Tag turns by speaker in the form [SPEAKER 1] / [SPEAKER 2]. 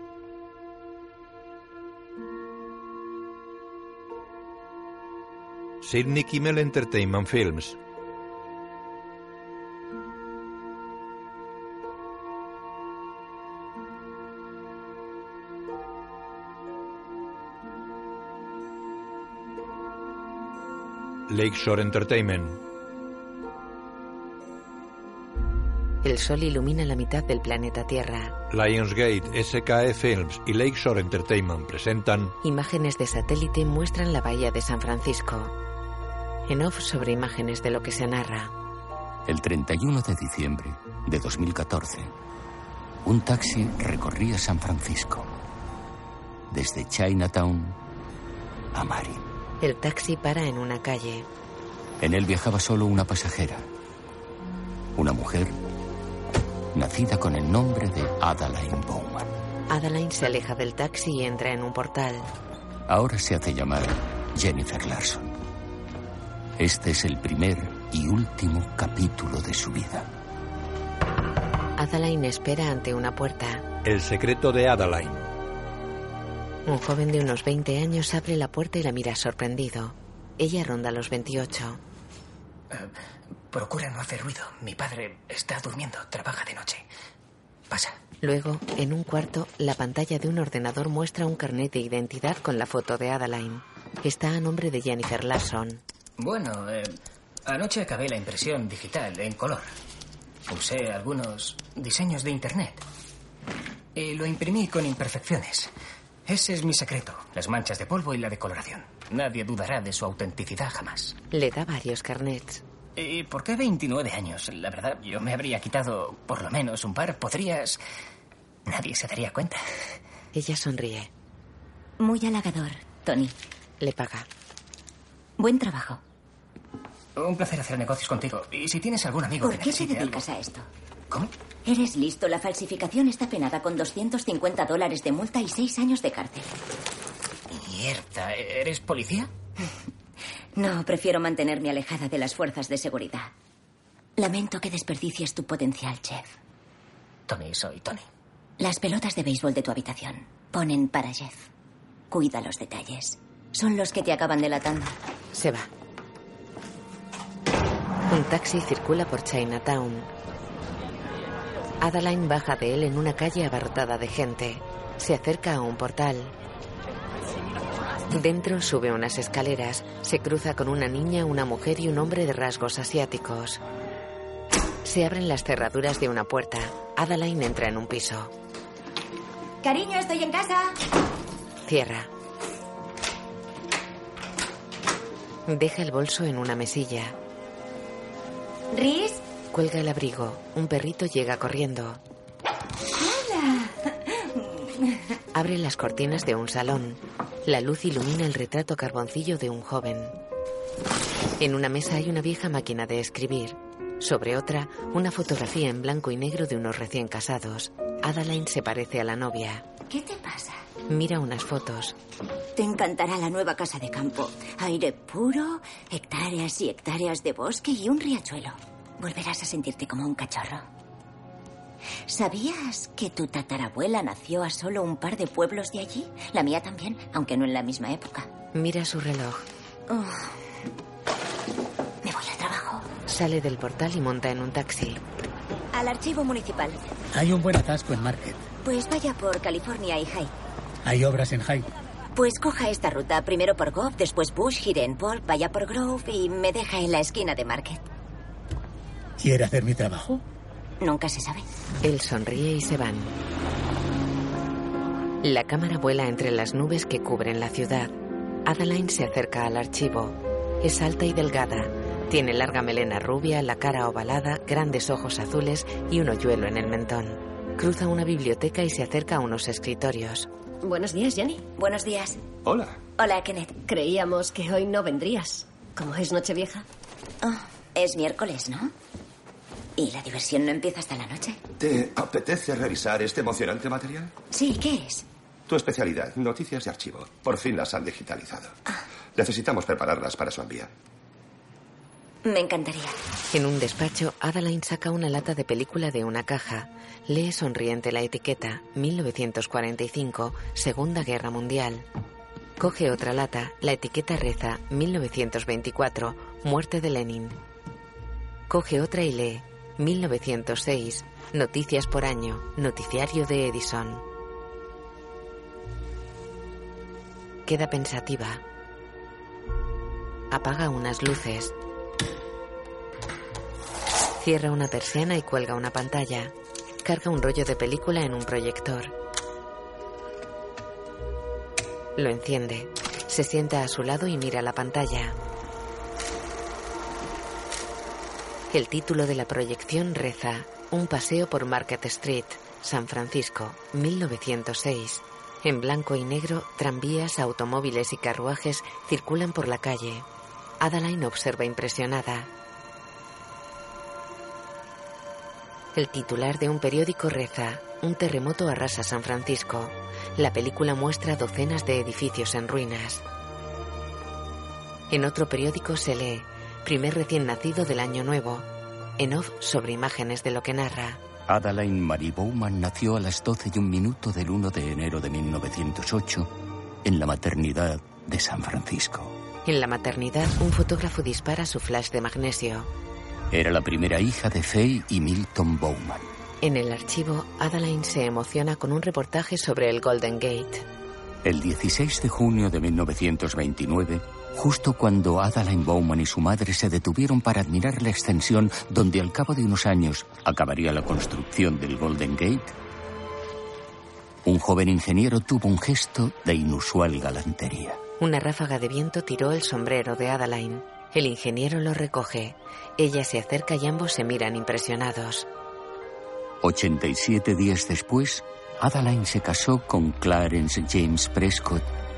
[SPEAKER 1] Sidney Kimmel Entertainment Films. Lakeshore Entertainment.
[SPEAKER 2] El sol ilumina la mitad del planeta Tierra.
[SPEAKER 1] Lionsgate, SKE Films y Lakeshore Entertainment presentan
[SPEAKER 2] Imágenes de satélite muestran la bahía de San Francisco. En off sobre imágenes de lo que se narra.
[SPEAKER 3] El 31 de diciembre de 2014, un taxi recorría San Francisco, desde Chinatown a Mari.
[SPEAKER 2] El taxi para en una calle.
[SPEAKER 3] En él viajaba solo una pasajera, una mujer nacida con el nombre de Adaline Bowman.
[SPEAKER 2] Adeline se aleja del taxi y entra en un portal.
[SPEAKER 3] Ahora se hace llamar Jennifer Larson. Este es el primer y último capítulo de su vida.
[SPEAKER 2] Adeline espera ante una puerta.
[SPEAKER 1] El secreto de Adaline.
[SPEAKER 2] Un joven de unos 20 años abre la puerta y la mira sorprendido. Ella ronda los 28.
[SPEAKER 4] Eh, procura no hacer ruido. Mi padre está durmiendo, trabaja de noche. Pasa.
[SPEAKER 2] Luego, en un cuarto, la pantalla de un ordenador muestra un carnet de identidad con la foto de Adaline. Está a nombre de Jennifer Larson.
[SPEAKER 4] Bueno, eh, anoche acabé la impresión digital en color. Usé algunos diseños de internet. Y lo imprimí con imperfecciones. Ese es mi secreto, las manchas de polvo y la decoloración. Nadie dudará de su autenticidad jamás.
[SPEAKER 2] Le da varios carnets.
[SPEAKER 4] ¿Y por qué 29 años? La verdad, yo me habría quitado por lo menos un par. Podrías... Nadie se daría cuenta.
[SPEAKER 2] Ella sonríe.
[SPEAKER 5] Muy halagador, Tony.
[SPEAKER 2] Le paga.
[SPEAKER 5] Buen trabajo.
[SPEAKER 4] Un placer hacer negocios contigo. Y si tienes algún amigo
[SPEAKER 5] ¿Por
[SPEAKER 4] que
[SPEAKER 5] qué te
[SPEAKER 4] necesite
[SPEAKER 5] dedicas
[SPEAKER 4] algo-
[SPEAKER 5] a esto?
[SPEAKER 4] ¿Cómo?
[SPEAKER 5] Eres listo. La falsificación está penada con 250 dólares de multa y 6 años de cárcel.
[SPEAKER 4] Mierda, ¿eres policía?
[SPEAKER 5] No, prefiero mantenerme alejada de las fuerzas de seguridad. Lamento que desperdicies tu potencial, Jeff.
[SPEAKER 4] Tony, soy Tony.
[SPEAKER 5] Las pelotas de béisbol de tu habitación ponen para Jeff. Cuida los detalles. Son los que te acaban delatando.
[SPEAKER 2] Se va. Un taxi circula por Chinatown. Adeline baja de él en una calle abarrotada de gente. Se acerca a un portal. Dentro sube unas escaleras. Se cruza con una niña, una mujer y un hombre de rasgos asiáticos. Se abren las cerraduras de una puerta. Adeline entra en un piso.
[SPEAKER 5] Cariño, estoy en casa.
[SPEAKER 2] Cierra. Deja el bolso en una mesilla.
[SPEAKER 5] Rhys.
[SPEAKER 2] Cuelga el abrigo. Un perrito llega corriendo. Abre las cortinas de un salón. La luz ilumina el retrato carboncillo de un joven. En una mesa hay una vieja máquina de escribir. Sobre otra, una fotografía en blanco y negro de unos recién casados. Adaline se parece a la novia.
[SPEAKER 5] ¿Qué te pasa?
[SPEAKER 2] Mira unas fotos.
[SPEAKER 5] Te encantará la nueva casa de campo. Aire puro, hectáreas y hectáreas de bosque y un riachuelo. Volverás a sentirte como un cachorro. ¿Sabías que tu tatarabuela nació a solo un par de pueblos de allí? La mía también, aunque no en la misma época.
[SPEAKER 2] Mira su reloj.
[SPEAKER 5] Me voy al trabajo.
[SPEAKER 2] Sale del portal y monta en un taxi.
[SPEAKER 5] Al archivo municipal.
[SPEAKER 6] Hay un buen atasco en Market.
[SPEAKER 5] Pues vaya por California y Hyde.
[SPEAKER 6] Hay obras en Hyde.
[SPEAKER 5] Pues coja esta ruta, primero por Goff, después Bush, gire en Paul, vaya por Grove y me deja en la esquina de Market.
[SPEAKER 6] ¿Quiere hacer mi trabajo?
[SPEAKER 5] Nunca se sabe.
[SPEAKER 2] Él sonríe y se van. La cámara vuela entre las nubes que cubren la ciudad. Adeline se acerca al archivo. Es alta y delgada. Tiene larga melena rubia, la cara ovalada, grandes ojos azules y un hoyuelo en el mentón. Cruza una biblioteca y se acerca a unos escritorios.
[SPEAKER 7] Buenos días, Jenny.
[SPEAKER 5] Buenos días.
[SPEAKER 8] Hola.
[SPEAKER 5] Hola, Kenneth.
[SPEAKER 7] Creíamos que hoy no vendrías. Como es Nochevieja.
[SPEAKER 5] Ah, es miércoles, ¿no? ¿Y la diversión no empieza hasta la noche?
[SPEAKER 8] ¿Te apetece revisar este emocionante material?
[SPEAKER 5] Sí, ¿qué es?
[SPEAKER 8] Tu especialidad, noticias de archivo.
[SPEAKER 5] Ah.
[SPEAKER 8] Por fin las han digitalizado. Necesitamos prepararlas para su envío.
[SPEAKER 5] Me encantaría.
[SPEAKER 2] En un despacho, Adeline saca una lata de película de una caja. Lee sonriente la etiqueta 1945, Segunda Guerra Mundial. Coge otra lata, la etiqueta reza 1924, Muerte de Lenin. Coge otra y lee 1906, Noticias por año, Noticiario de Edison. Queda pensativa. Apaga unas luces. Cierra una persiana y cuelga una pantalla. Carga un rollo de película en un proyector. Lo enciende. Se sienta a su lado y mira la pantalla. El título de la proyección reza Un paseo por Market Street, San Francisco, 1906. En blanco y negro, tranvías, automóviles y carruajes circulan por la calle. Adeline observa impresionada. El titular de un periódico reza, Un terremoto arrasa San Francisco. La película muestra docenas de edificios en ruinas. En otro periódico se lee, Primer recién nacido del año nuevo, en off sobre imágenes de lo que narra.
[SPEAKER 3] Adeline Marie Bowman nació a las 12 y un minuto del 1 de enero de 1908 en la maternidad de San Francisco.
[SPEAKER 2] En la maternidad, un fotógrafo dispara su flash de magnesio.
[SPEAKER 3] Era la primera hija de Faye y Milton Bowman.
[SPEAKER 2] En el archivo, Adeline se emociona con un reportaje sobre el Golden Gate.
[SPEAKER 3] El 16 de junio de 1929, justo cuando Adeline Bowman y su madre se detuvieron para admirar la extensión donde al cabo de unos años acabaría la construcción del Golden Gate, un joven ingeniero tuvo un gesto de inusual galantería.
[SPEAKER 2] Una ráfaga de viento tiró el sombrero de Adeline. El ingeniero lo recoge. Ella se acerca y ambos se miran impresionados.
[SPEAKER 3] 87 días después, Adeline se casó con Clarence James Prescott